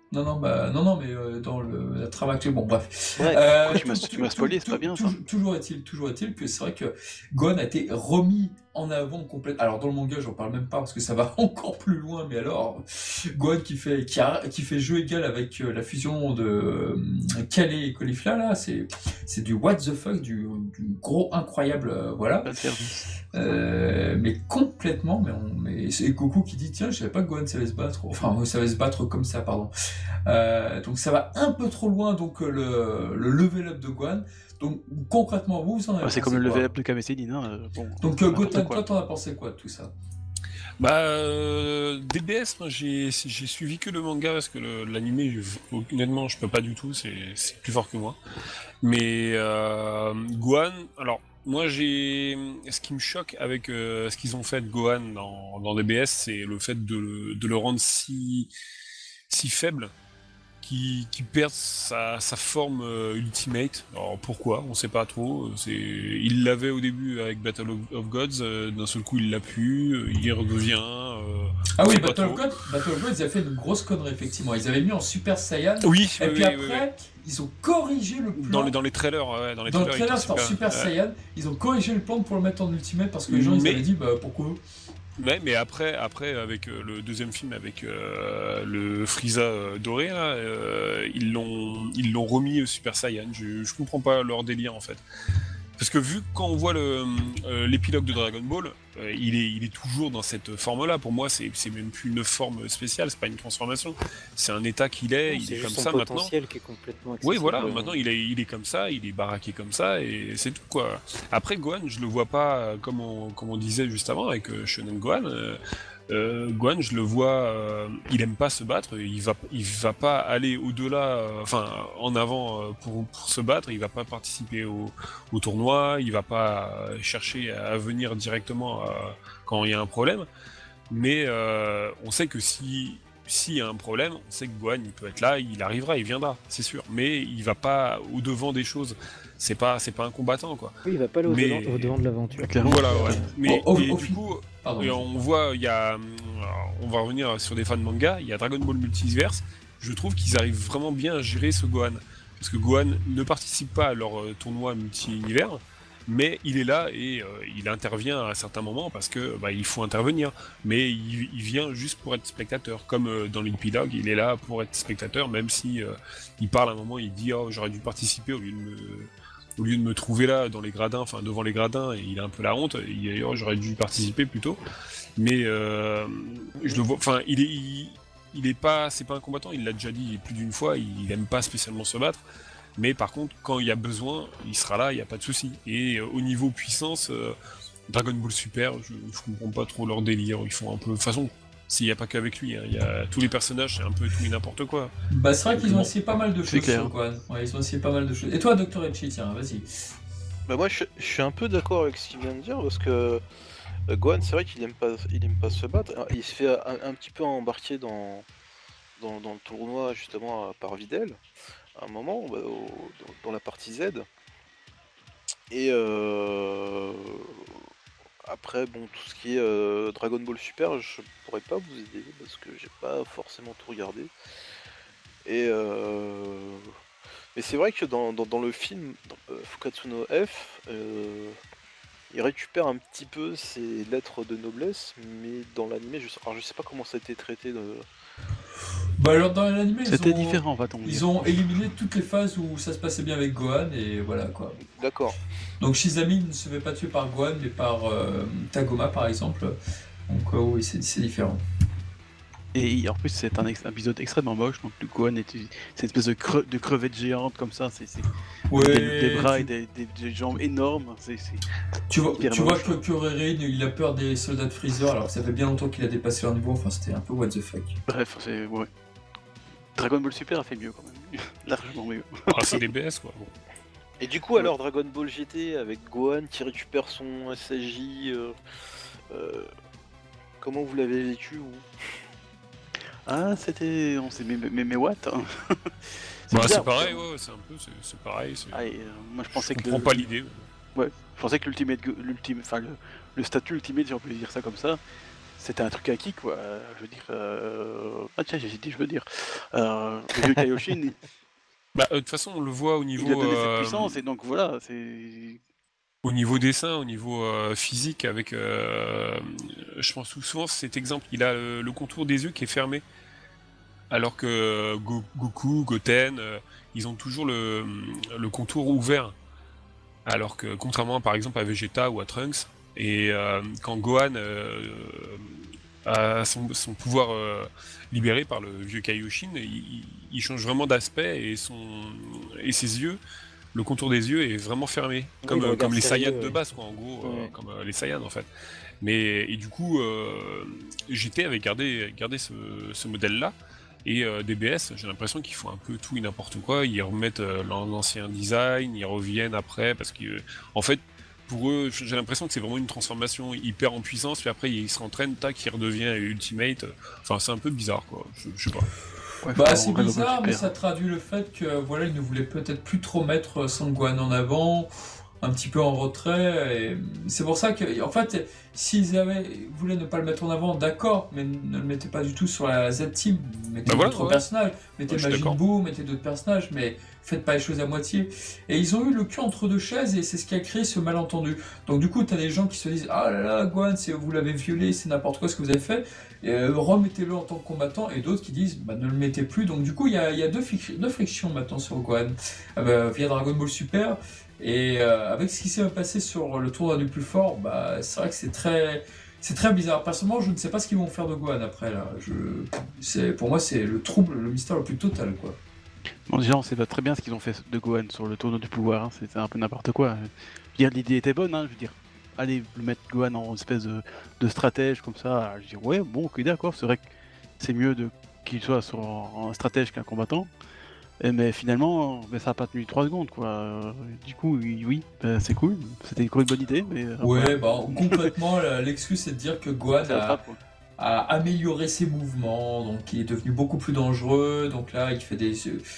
Non, non, bah, non, non, mais euh, dans le, la trame actuelle, bon, bref. Bref, Euh, pourquoi tu m'as- tout- tu m'as tout- spoilé, c'est tout- pas bien, ça. tout- Toujours est-il, toujours est-il que c'est vrai que Gon a été remis en avant complètement. Alors dans le manga, j'en parle même pas parce que ça va encore plus loin, mais alors Gon qui fait qui, a- qui fait jeu égal avec euh, la fusion de euh, Calais et Caulifla là, c'est c'est du what the fuck, du, du gros incroyable, euh, voilà. Pas de service. Euh, mais complètement, mais, on, mais c'est Goku qui dit tiens, je savais pas que Gohan savait se battre, enfin euh, savait se battre comme ça, pardon. Euh, donc ça va un peu trop loin, donc euh, le, le level up de Gohan. Donc concrètement, vous, vous en avez Bah, c'est pensé comme le quoi level up de Kamesenin. Hein. euh, Bon, Donc euh, n'importe Goten, quoi. toi, t'en as pensé quoi de tout ça Bah, euh, DBS, moi j'ai j'ai suivi que le manga parce que le- l'animé, je- honnêtement, je peux pas du tout, c'est c'est plus fort que moi. Mais euh, Gohan, alors moi j'ai. Ce qui me choque avec euh, ce qu'ils ont fait de Gohan dans, dans DBS, c'est le fait de, le- de le rendre si, si faible qu'il qu'il perde sa, sa forme euh, ultimate. Alors pourquoi On sait pas trop. C'est- Il l'avait au début avec Battle of, of Gods, euh, d'un seul coup il l'a pu, euh, il y redevient. euh, Ah oui, C'est pas Battle of trop. God, Battle of God, ils avaient fait une grosse connerie, effectivement. Ils avaient mis en Super Saiyan, Oui, et oui, oui, puis après, oui, ils ont corrigé le oui. plan. Dans, les, dans les trailers, ouais, dans les Dans le trailers, trailer, il c'était en était Super Saiyan. Ils ont corrigé le plan pour le mettre en Ultimate parce que les gens, ils Mais- avaient dit, bah pourquoi Ouais, mais après, après avec euh, le deuxième film, avec euh, le Frieza euh, doré, là, euh, ils l'ont, ils l'ont remis au Super Saiyan. Je, je comprends pas leur délire en fait. Parce que vu que quand on voit le, euh, l'épilogue de Dragon Ball, euh, il, est, il est toujours dans cette forme-là. Pour moi, c'est, c'est même plus une forme spéciale, c'est pas une transformation. C'est un état qu'il est, il C'est est juste comme son ça maintenant. potentiel qui est complètement Oui, voilà, accessible. euh. maintenant il est, il est comme ça, il est baraqué comme ça, et c'est tout quoi. Après, Gohan, je le vois pas, euh, comme on, comme on disait juste avant avec euh, Shonen Gohan. euh, euh, Gohan, je le vois, euh, il aime pas se battre, il va, il va pas aller au-delà, euh, enfin, en avant euh, pour, pour se battre, il va pas participer au, au tournoi, il va pas euh, chercher à venir directement euh, quand il y a un problème. Mais euh, on sait que si s'il y a un problème, on sait que Gohan il peut être là, il arrivera, il viendra, c'est sûr. Mais il va pas au devant des choses. C'est pas c'est pas un combattant quoi. Oui, il va pas aller au-devant Mais- au-devant de l'aventure. Clairement. Voilà ouais. Mais Au- au- et au du fil- coup, Pardon. et on voit il y a hum, alors, on va revenir sur des fans de manga, il y a Dragon Ball Multiverse. Je trouve qu'ils arrivent vraiment bien à gérer ce Gohan parce que Gohan ne participe pas à leur euh, tournoi multi-univers. Mais il est là et euh, il intervient à certains moments parce que bah, il faut intervenir. Mais il, il vient juste pour être spectateur, comme euh, dans l'épilogue, il est là pour être spectateur, même si euh, il parle à un moment, il dit oh, j'aurais dû participer au lieu de me au lieu de me trouver là dans les gradins, enfin devant les gradins, et il a un peu la honte. Il dit, Oh, j'aurais dû participer plutôt, mais euh, je le vois. Enfin, il est il, il est pas c'est pas un combattant. Il l'a déjà dit plus d'une fois. Il, il aime pas spécialement se battre. Mais par contre, quand il y a besoin, il sera là, il n'y a pas de souci. Et euh, au niveau puissance, euh, Dragon Ball Super, je ne comprends pas trop leur délire. Ils font un peu. De toute façon, s'il n'y a pas qu'avec lui, hein, il y a tous les personnages, c'est un peu tout et n'importe quoi. Bah, c'est vrai qu'ils ont Bon. essayé pas mal de C'est choses clair. sur Gohan. Ouais, ils ont essayé pas mal de choses. Et toi, Docteur Etchi, tiens, vas-y. Bah moi je, je suis un peu d'accord avec ce qu'il vient de dire parce que euh, Gohan c'est vrai qu'il aime pas il aime pas se battre. Alors, Il se fait un, un petit peu embarquer dans, dans, dans le tournoi justement euh, par Videl. à un moment bah, au- dans- dans la partie Z. Et euh, après, bon, tout ce qui est euh, Dragon Ball Super, je pourrais pas vous aider parce que j'ai pas forcément tout regardé. Et euh, mais c'est vrai que dans, dans- dans le film dans, euh, Fukatsu no F, euh, il récupère un petit peu ses lettres de noblesse, mais dans l'animé, je, sais- alors je sais pas comment ça a été traité. euh, De... Bah alors dans l'anime, ils C'était ont- différent, va-t-on dire. Ils ont éliminé toutes les phases où ça se passait bien avec Gohan et voilà quoi. D'accord. Donc Shizami ne se fait pas tuer par Gohan mais par euh, Tagoma par exemple. Donc euh, oui, c'est c'est différent. Et en plus, c'est un ex- un épisode extrêmement moche. Donc, le Gohan est une c'est une espèce de, cre- de crevette géante comme ça. C'est c'est- Ouais, des, des bras et tu, des, des- des jambes énormes. C'est c'est- tu vois, hyper tu vois moche. que Kuririn il a peur des soldats de Freezer alors ça fait bien longtemps qu'il a dépassé leur niveau, enfin c'était un peu what the fuck. Bref, c'est. Ouais. Dragon Ball Super a fait mieux quand même. Largement mieux. Ah, c'est des BS, quoi. Bon. Et du coup, alors Dragon Ball GT avec Gohan qui récupère son SAJ, euh, euh, comment vous l'avez vécu vous Ah, c'était. On s'est. Mais, mais, mais what hein Bah, bizarre, c'est pareil, ouais, c'est un peu, c'est- c'est pareil. c'est- Ah, et, euh, moi, je Je pensais que. comprends le- pas l'idée. ouais. Je pensais que l'ultimate, Go- l'ultime, enfin le, le statut ultimate, si on peut dire ça comme ça, c'était un truc acquis quoi. Euh, Je veux dire, euh... ah tiens, j'ai dit, je veux dire, euh, le vieux Kaioshin, il- Bah, euh, de toute façon, on le voit au il a niveau, donné euh, cette puissance et donc voilà, c'est au niveau dessin, au niveau euh, physique, avec, euh, je pense tout souvent cet exemple, il a euh, le contour des yeux qui est fermé, alors que euh, Go- Goku, Goten, euh, ils ont toujours le, euh, le contour ouvert, alors que contrairement par exemple à Vegeta ou à Trunks, et euh, quand Gohan euh, a son, son pouvoir euh, libéré par le vieux Kaioshin, il- il, il change vraiment d'aspect et son et ses yeux, le contour des yeux est vraiment fermé, il comme, euh, regarde comme les sérieux, Saiyans de ouais. base quoi, en gros, euh, Ouais. comme euh, les Saiyans en fait. Mais et du coup, euh, j'étais avec gardé gardé ce, ce modèle là. Et euh, DBS, j'ai l'impression qu'ils font un peu tout et n'importe quoi. Ils remettent euh, l'an- l'ancien design, ils reviennent après parce que, en fait, pour eux, j- j'ai l'impression que c'est vraiment une transformation hyper en puissance. Puis après, ils se rentraînent, tac, il redevient Ultimate. Enfin, c'est un peu bizarre, quoi. Je, je sais pas. Bah c'est bizarre mais ça traduit le fait que voilà, ils ne voulaient peut-être plus trop mettre Son Gohan en avant, un petit peu en retrait. et C'est pour ça que en fait, s'ils avaient voulaient ne pas le mettre en avant, d'accord, mais ne le mettez pas du tout sur la Z Team, mettez Bah voilà, d'autres ouais. personnages, mettez Ouais, je suis Majin d'accord. Buu, mettez d'autres personnages, mais faites pas les choses à moitié. Et ils ont eu le cul entre deux chaises et c'est ce qui a créé ce malentendu. Donc du coup, t'as des gens qui se disent ah là là, Gohan, c'est vous l'avez violé, c'est n'importe quoi ce que vous avez fait. Euh, remettez-le en tant que combattant, et d'autres qui disent bah, ne le mettez plus. Donc, du coup, il y a, il y a deux, fric- deux frictions maintenant sur Gohan Euh, via Dragon Ball Super. Et euh, avec ce qui s'est passé sur le tournoi du plus fort, bah, c'est vrai que c'est très. C'est très bizarre. Personnellement, je ne sais pas ce qu'ils vont faire de Gohan après. Là. Je... c'est- Pour moi, c'est le trouble, le mystère le plus total. Quoi. Bon, déjà, on sait pas très bien ce qu'ils ont fait de Gohan sur le tournoi du pouvoir, hein. c'est c'est un peu n'importe quoi. Je veux dire, l'idée était bonne, hein, je veux dire. Allez, mettre Gohan en espèce de, de stratège comme ça, je dis ouais, bon, ok, d'accord, c'est vrai que c'est mieux de qu'il soit sur un stratège qu'un combattant. Et- mais finalement, ben, ça a pas tenu 3 secondes, quoi. Euh, Du coup, oui, oui, ben, c'est cool, c'était une bonne idée, mais. euh, Ouais, bah, complètement, la- l'excuse, c'est de dire que Gohan ça a, attrape, quoi. à améliorer ses mouvements, donc il est devenu beaucoup plus dangereux, donc là il fait des... euh,